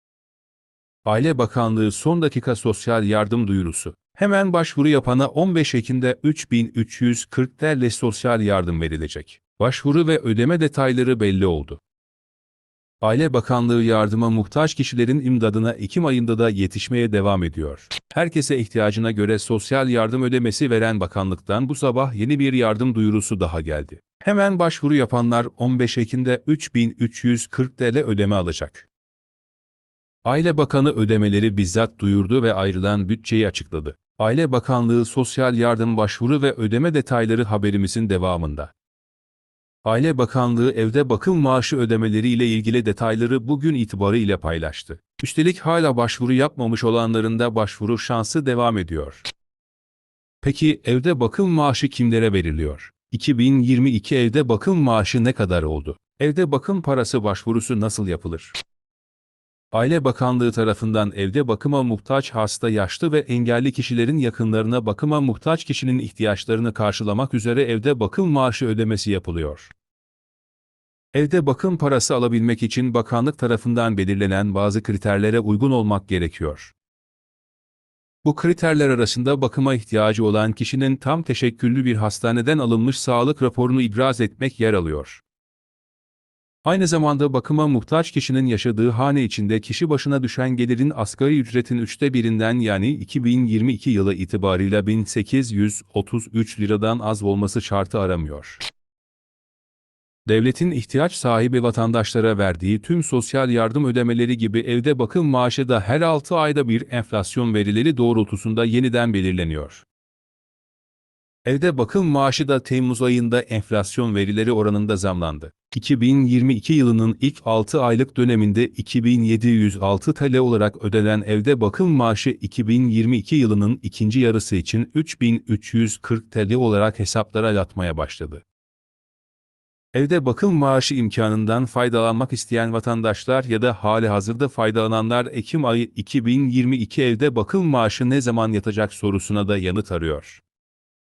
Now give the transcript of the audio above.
Aile Bakanlığı son dakika sosyal yardım duyurusu. Hemen başvuru yapana 15 Ekim'de 3340 TL sosyal yardım verilecek. Başvuru ve ödeme detayları belli oldu. Aile Bakanlığı yardıma muhtaç kişilerin imdadına Ekim ayında da yetişmeye devam ediyor. Herkese ihtiyacına göre sosyal yardım ödemesi veren bakanlıktan bu sabah yeni bir yardım duyurusu daha geldi. Hemen başvuru yapanlar 15 Ekim'de 3340 TL ödeme alacak. Aile Bakanı ödemeleri bizzat duyurdu ve ayrılan bütçeyi açıkladı. Aile Bakanlığı Sosyal Yardım Başvuru ve Ödeme Detayları haberimizin devamında. Aile Bakanlığı evde bakım maaşı ödemeleri ile ilgili detayları bugün itibarıyla paylaştı. Üstelik hala başvuru yapmamış olanların da başvuru şansı devam ediyor. Peki evde bakım maaşı kimlere veriliyor? 2022 evde bakım maaşı ne kadar oldu? Evde bakım parası başvurusu nasıl yapılır? Aile Bakanlığı tarafından evde bakıma muhtaç hasta, yaşlı ve engelli kişilerin yakınlarına bakıma muhtaç kişinin ihtiyaçlarını karşılamak üzere evde bakım maaşı ödemesi yapılıyor. Evde bakım parası alabilmek için bakanlık tarafından belirlenen bazı kriterlere uygun olmak gerekiyor. Bu kriterler arasında bakıma ihtiyacı olan kişinin tam teşekküllü bir hastaneden alınmış sağlık raporunu ibraz etmek yer alıyor. Aynı zamanda bakıma muhtaç kişinin yaşadığı hane içinde kişi başına düşen gelirin asgari ücretin üçte birinden yani 2022 yılı itibarıyla 1833 liradan az olması şartı aramıyor. Devletin ihtiyaç sahibi vatandaşlara verdiği tüm sosyal yardım ödemeleri gibi evde bakım maaşı da her 6 ayda bir enflasyon verileri doğrultusunda yeniden belirleniyor. Evde bakım maaşı da Temmuz ayında enflasyon verileri oranında zamlandı. 2022 yılının ilk 6 aylık döneminde 2706 TL olarak ödenen evde bakım maaşı 2022 yılının ikinci yarısı için 3340 TL olarak hesaplara yatmaya başladı. Evde bakım maaşı imkanından faydalanmak isteyen vatandaşlar ya da hali hazırda faydalananlar Ekim ayı 2022 evde bakım maaşı ne zaman yatacak sorusuna da yanıt arıyor.